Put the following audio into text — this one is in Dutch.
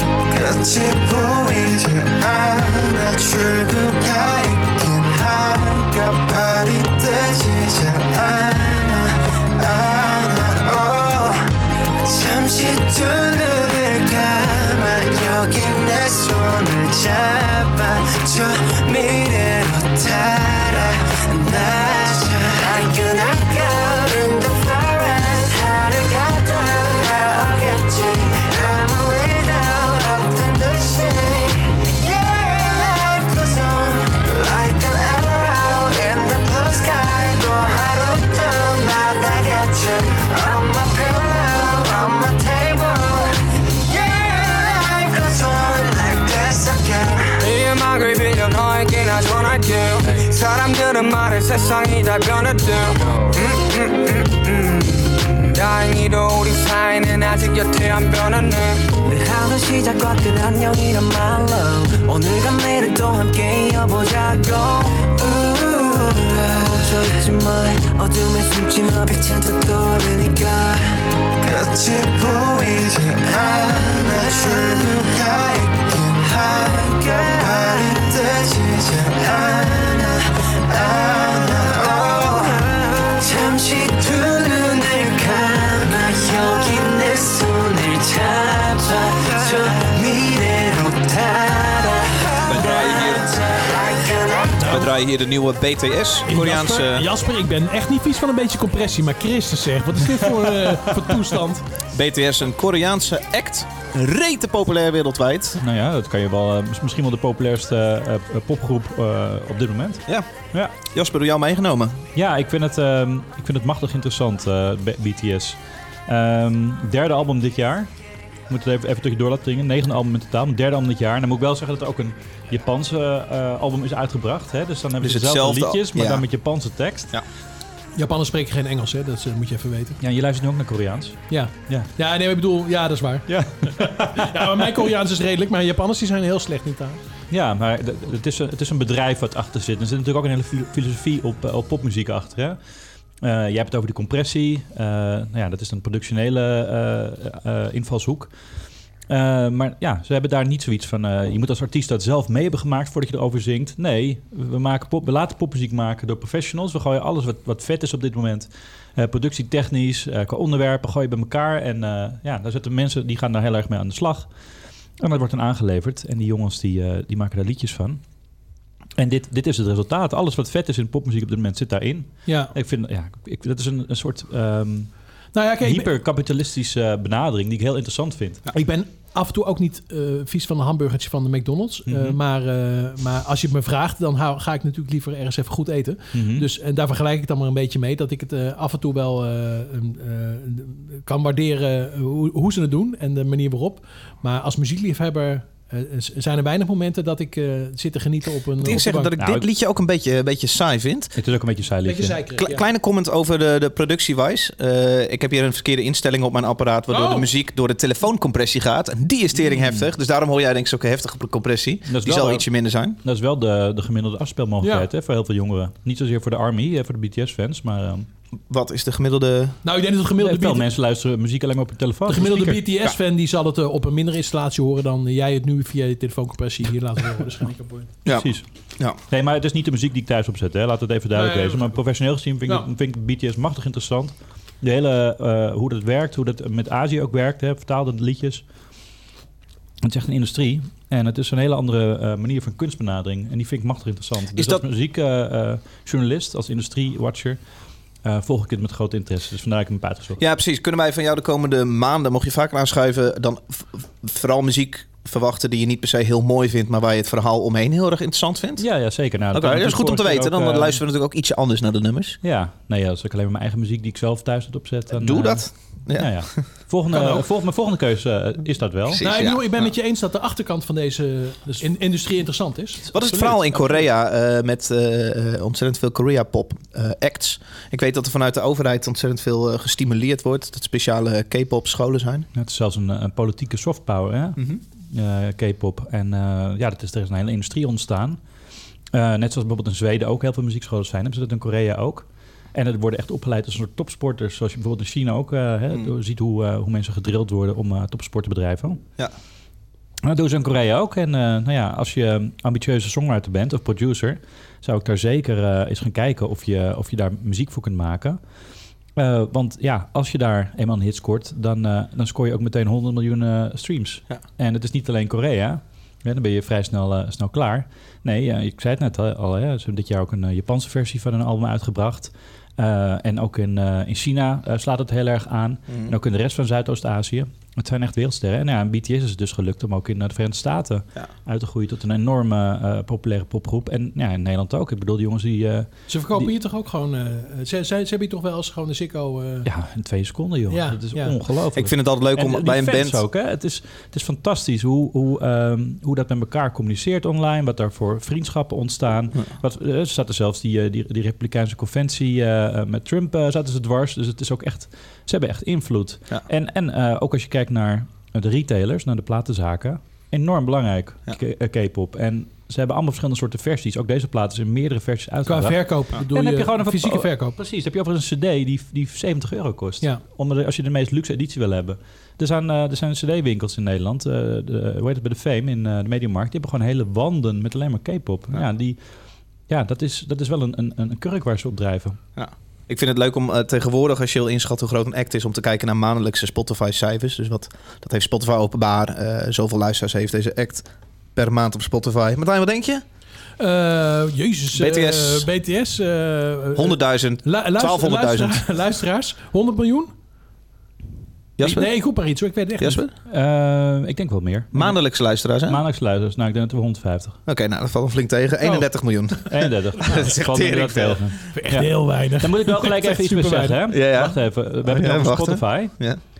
끝이 보이지 않아 출구가 있긴 한가 발이 뜨지 않아 않아 oh. 잠시 두 눈을 감아 여기 내 손을 잡아줘 미래로 따라 나자 I can I go in the forest 하루가 더 나오겠지 I'm a widow of the nation Yeah, life goes on like an arrow in the blue sky 너 하루도 날아겠지 On my pillow, on my table Yeah, life goes on like this again 이 음악을 빌려 너에게 나 전할게 사람들은 말해 세상이 다 변했대 음, 음, 음, 음. 다행히도 우리 사이는 아직 여태 안 변했네 내 하루 시작과 끝 안녕이란 말로 오늘과 내일을 또 함께 이어보자고 우우, 멈춰있지 마 어둠에 숨지마 빛은 더 떠오르니까 끝이 보이지 않아 출구가 있긴 한가 발이 뜨지 않아 않아 oh. 잠시 두 눈을 감아 여기 내 손을 잡아줘 미래로 따라 We draaien hier, we draaien hier de nieuwe BTS, Jasper, Koreaanse Jasper, ik ben echt niet vies van een beetje compressie, maar Christus zegt, wat is dit voor, eh, voor toestand? BTS, een Koreaanse act. Rete populair wereldwijd. Nou ja, dat kan je wel. eh, is misschien wel de populairste eh, eh, popgroep eh, op dit moment. Ja. Ja. Jasper, door jou meegenomen. Ja, ik vind het, ehm, ik vind het machtig interessant, eh, B- BTS. Ehm, derde album dit jaar. Ik moet het even, even tussendoor laten dingen. Negende album in totaal, maar derde album dit jaar. En dan moet ik wel zeggen dat er ook een Japanse eh, album is uitgebracht. Hè? Dus dan hebben ze Dus dezelfde hetzelfde, liedjes, maar ja. dan met Japanse tekst. Ja. Japanners spreken geen Engels, hè? dat eh, moet je even weten. Ja, en je luistert nu ook naar Koreaans. Ja. Ja. ja, nee, ik bedoel, ja, dat is waar. Ja. Ja, maar mijn Koreaans is redelijk, maar Japanners die zijn heel slecht in taal. Ja, maar d- d- het is, een- het is een bedrijf wat achter zit. Er zit natuurlijk ook een hele filo- filosofie op, eh, op popmuziek achter. Hè? Eh, jij hebt het over de compressie. Eh, nou ja, dat is een productionele eh, eh, invalshoek. Eh, maar ja, ze hebben daar niet zoiets van. eh, je moet als artiest dat zelf mee hebben gemaakt voordat je erover zingt. Nee, we, maken pop, we laten popmuziek maken door professionals. We gooien alles wat, wat vet is op dit moment. eh, productietechnisch, eh, qua onderwerpen, gooi je bij elkaar. En eh, ja, daar zitten mensen die gaan daar heel erg mee aan de slag. En dat wordt dan aangeleverd. En die jongens die, eh, die maken daar liedjes van. En dit, dit is het resultaat. Alles wat vet is in popmuziek op dit moment zit daarin. Ja. Ik vind, ja, ik, dat is een, een soort ehm Nou ja, kijk, ik ben, hyperkapitalistische eh, benadering die ik heel interessant vind. ik ben af en toe ook niet eh, vies van een hamburgertje van de McDonald's. Eh, Mhm. maar, eh, maar als je het me vraagt, dan hou- ga ik natuurlijk liever ergens even goed eten. Mhm. Dus en daar vergelijk ik dan maar een beetje mee. Dat ik het eh, af en toe wel eh, een, eh, kan waarderen hoe, hoe ze het doen en de manier waarop. Maar als muziekliefhebber eh, z- zijn er weinig momenten dat ik eh, zit te genieten op een. Moet op ik de zeggen dat bank. ik Nou, dit ik- liedje ook een beetje, een beetje saai vind. het is ook een beetje een saai Beetje liedje. zeikerig, Kle- ja. Kleine comment over de, de productie-wise. Eh, ik heb hier een verkeerde instelling op mijn apparaat... waardoor Oh. de muziek door de telefooncompressie gaat. En die is tering heftig. Dus daarom hoor jij denk ik zo'n heftige compressie. Mm. is Die wel eh, zal waar. ietsje minder zijn. Dat is wel de, de gemiddelde afspeelmogelijkheid hè, voor heel veel jongeren. Niet zozeer voor de Army, hè, voor de BTS-fans, maar ehm, Wat is de gemiddelde... Nou, ik denk dat de gemiddelde, veel BT mensen luisteren muziek alleen maar op hun telefoon. de gemiddelde op hun speaker. BTS-fan die zal het eh, op een mindere installatie horen dan jij het nu via je telefooncompressie hier laat horen. waarschijnlijk. Ja, Ja, precies. Ja. Nee, maar het is niet de muziek die ik thuis opzet. Hè. Laat het even duidelijk Nee, wezen. Maar professioneel gezien vind ik, Ja. vind ik BTS machtig interessant. De hele, eh, hoe dat werkt, hoe dat met Azië ook werkt. Hè. Vertaalde liedjes. Het is echt een industrie. En het is een hele andere eh, manier van kunstbenadering. En die vind ik machtig interessant. Dus dat- als muziekjournalist, als industriewatcher... eh, volg ik het met grote interesse. Dus vandaar dat ik hem heb uitgezocht. Ja, precies. Kunnen wij van jou de komende maanden, mocht je vaker aanschuiven, dan v- vooral muziek verwachten die je niet per se heel mooi vindt, maar waar je het verhaal omheen heel erg interessant vindt? Ja, ja zeker. Nou, Oké, dat is goed om te weten. Dan luisteren. luisteren we natuurlijk ook ietsje anders naar de nummers. Ja, nee, ja, als ik alleen maar mijn eigen muziek die ik zelf thuis had opzet. Dan, Doe eh, dat. Ja. Nou ja, Volgende, Kan ook. volg, mijn volgende keuze eh, is dat wel. Precies, Nou, ik, ja. bedoel, ik ben Ja. met je eens dat de achterkant van deze Dus- in- industrie interessant is. Wat is het verhaal in Korea eh, met eh, eh, ontzettend veel Korea-pop eh, acts? Ik weet dat er vanuit de overheid ontzettend veel eh, gestimuleerd wordt. Dat speciale K-pop scholen zijn. Het is zelfs een, een politieke softpower, hè? Eh, K-pop. En eh, ja, dat is, er is een hele industrie ontstaan. Eh, net zoals bijvoorbeeld in Zweden ook heel veel muziekscholen zijn. Hebben ze dat in Korea ook? En het worden echt opgeleid als een soort topsporters. Zoals je bijvoorbeeld in China ook eh, hè, ziet hoe, eh, hoe mensen gedrild worden om eh, topsport te bedrijven. Ja. Nou, Dat doen ze in Korea ook. En eh, nou ja, als je eh, ambitieuze songwriter bent of producer, zou ik daar zeker eh, eens gaan kijken of je, of je daar muziek voor kunt maken. Eh, want ja, als je daar eenmaal een hit scoort, dan, eh, dan scoor je ook meteen 100 miljoen eh, streams. Ja. En het is niet alleen Korea. Ja, dan ben je vrij snel, eh, snel klaar. Nee, eh, ik zei het net al, al, hè, ze hebben dit jaar ook een eh, Japanse versie van een album uitgebracht. Eh, en ook in, eh, in China eh, slaat het heel erg aan. Mhm. En ook in de rest van Zuidoost-Aasië. Het zijn echt wereldsterren. En ja, aan BTS is het dus gelukt om ook in eh, de Verenigde Staten Ja. uit te groeien tot een enorme eh, populaire popgroep. En ja, in Nederland ook. Ik bedoel, die jongens die eh, Ze verkopen Die- hier toch ook gewoon... eh, ze, ze, ze hebben hier toch wel eens gewoon de Ziggo... eh, ja, in twee seconden, joh. Ja, dat is ja. ongelooflijk. Ik vind het altijd leuk En om die bij een fans band... ook, hè? Het, is, het is fantastisch hoe, hoe, ehm, hoe dat met elkaar communiceert online. Wat daar voor vriendschappen ontstaan. Wat, eh, er zaten zelfs die, eh, die, die Republikeinse conventie eh, eh, met Trump eh, zaten ze dwars. Dus het is ook echt... Ze hebben echt invloed. Ja. En, en eh, ook als je kijkt naar de retailers, naar de platenzaken. Enorm belangrijk, Ja. K- eh, K-pop. En ze hebben allemaal verschillende soorten versies. Ook deze platen zijn meerdere versies Qua uitgebracht. verkoop bedoel En je, heb je gewoon een fysieke verpo- verkoop. Precies, heb je overigens een cd die, die 70 euro kost. Ja. Om er- als je de meest luxe editie wil hebben. Er zijn, eh, er zijn cd-winkels in Nederland. eh, de, hoe heet het bij de Fame in eh, de Mediamarkt. Die hebben gewoon hele wanden met alleen maar K-pop. Ja, die, ja dat, is, dat is wel een, een, een kurk waar ze op drijven. Ik vind het leuk om eh, tegenwoordig, als je wil inschatten hoe groot een act is, om te kijken naar maandelijkse Spotify-cijfers. Dus wat dat heeft Spotify openbaar. eh, zoveel luisteraars heeft deze act per maand op Spotify. Martijn, wat denk je? Eh, jezus. eh, BTS. BTS. eh, eh, 100.000. lu- luister- 1200.000. luistera- Luisteraars. 100 miljoen? Jasper? Nee, ik roep maar iets hoor. Ik weet het echt niet. Jasper? Eh, ik denk wel meer. Maandelijkse luisteraars, hè? Maandelijks luisteraars. Nou, ik denk dat we 150. Oké, nou, dat valt een flink tegen. Oh. 31 miljoen. 31. Dat is echt Valt me tering dat veel. tegen. Echt Ja. heel weinig. Dan moet ik wel gelijk Dat is even iets meer super zeggen. Hè? weinig. Ja, ja. Wacht even. We hebben ja, het over wacht, hè. Spotify. Ja.